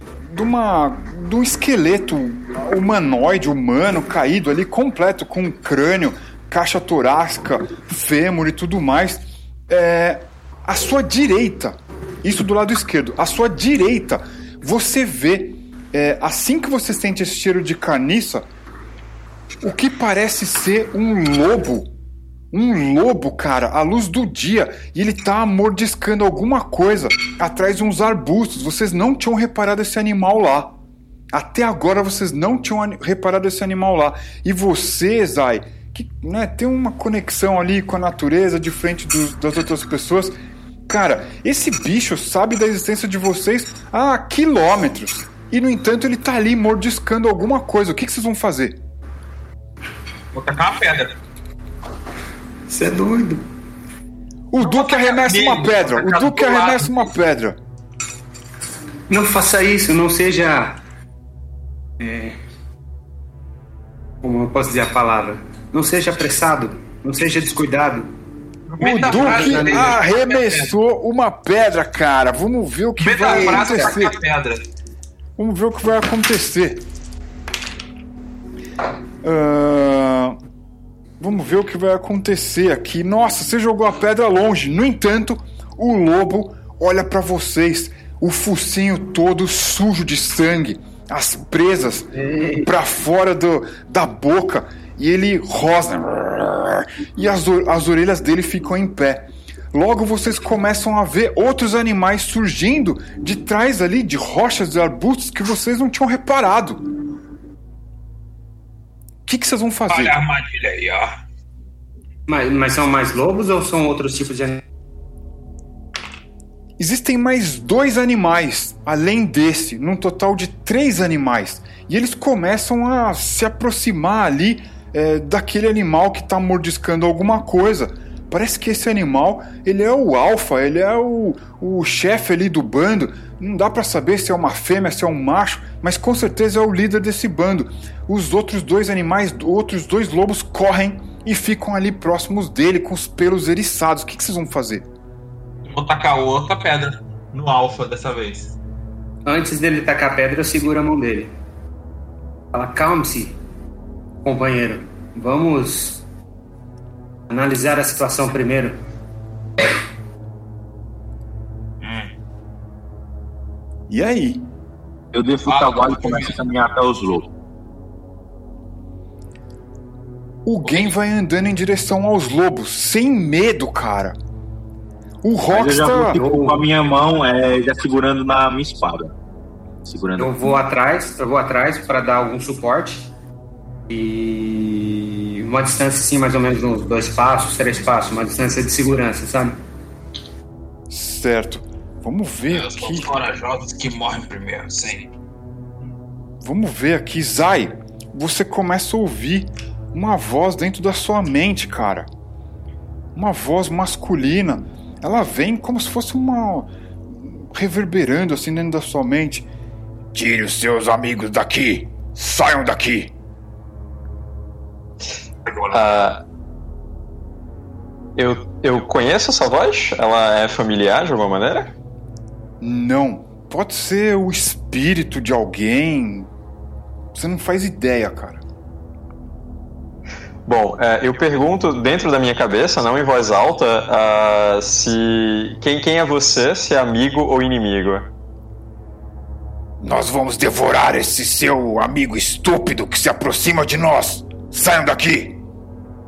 de, uma, de um esqueleto humanoide, humano, caído ali, completo, com um crânio, caixa torácica, fêmur e tudo mais. É, à sua direita, isso do lado esquerdo, à sua direita, você vê, é, assim que você sente esse cheiro de carniça, o que parece ser um lobo. Um lobo, cara, à luz do dia, e ele tá mordiscando alguma coisa atrás de uns arbustos. Vocês não tinham reparado esse animal lá. Até agora vocês não tinham reparado esse animal lá. E você, Zai, que né, tem uma conexão ali com a natureza, dos- das outras pessoas. Cara, esse bicho sabe da existência de vocês há quilômetros. E no entanto ele tá ali mordiscando alguma coisa. O que, que vocês vão fazer? Vou tacar uma pedra. Você é doido. O Duque arremessa uma pedra. O Duque arremessa uma pedra. Não faça isso, não seja. É, como eu posso dizer a palavra? Não seja apressado, não seja descuidado. O Duque né? arremessou uma pedra, cara. Vamos ver o que meio da vai acontecer. Vamos ver o que vai acontecer. Ah, vamos ver o que vai acontecer aqui. Nossa, você jogou a pedra longe. No entanto, o lobo olha pra vocês, o focinho todo sujo de sangue, as presas pra fora do, da boca e ele rosna e as, as orelhas dele ficam em pé. Logo vocês começam a ver outros animais surgindo de trás ali de rochas e arbustos que vocês não tinham reparado. O que, que vocês vão fazer? Olha a armadilha aí, ó. Mas, mas são mais lobos ou são outros tipos de animais? Existem mais dois animais, além desse, num total de três animais. E eles começam a se aproximar ali é, daquele animal que está mordiscando alguma coisa. Parece que esse animal, ele é o alfa, ele é o, o chefe ali do bando. Não dá para saber se é uma fêmea, se é um macho, mas com certeza é o líder desse bando. Os outros dois animais, outros dois lobos correm e ficam ali próximos dele com os pelos eriçados. O que, que vocês vão fazer? Vou tacar outra pedra. No alfa dessa vez. Antes dele tacar a pedra, eu seguro a mão dele. Fala, calme-se, companheiro. Vamos analisar a situação primeiro. E aí? Eu desço o Ah, cavalo e começo a caminhar até os lobos. O Gen vai andando em direção aos lobos, sem medo, cara. O Mas eu Rox já vou tá. tipo, com a minha mão é, já segurando na minha espada. Segurando. Eu vou atrás, eu vou atrás para dar algum suporte. E uma distância assim, mais ou menos uns dois passos, três passos, uma distância de segurança, sabe? Certo. Vamos ver Eu sou aqui. os corajosos que morrem primeiro, sim. Vamos ver aqui. Zai, você começa a ouvir uma voz dentro da sua mente, cara. Uma voz masculina. Ela vem como se fosse uma. reverberando assim dentro da sua mente. Tire os seus amigos daqui! Saiam daqui! Ah, eu, eu conheço essa voz? Ela é familiar de alguma maneira? Não. Pode ser o espírito de alguém. Você não faz ideia, cara. Bom, é, eu pergunto dentro da minha cabeça, não em voz alta, ah, se quem, quem é você, se é amigo ou inimigo. Nós vamos devorar esse seu amigo estúpido que se aproxima de nós. Saiam daqui!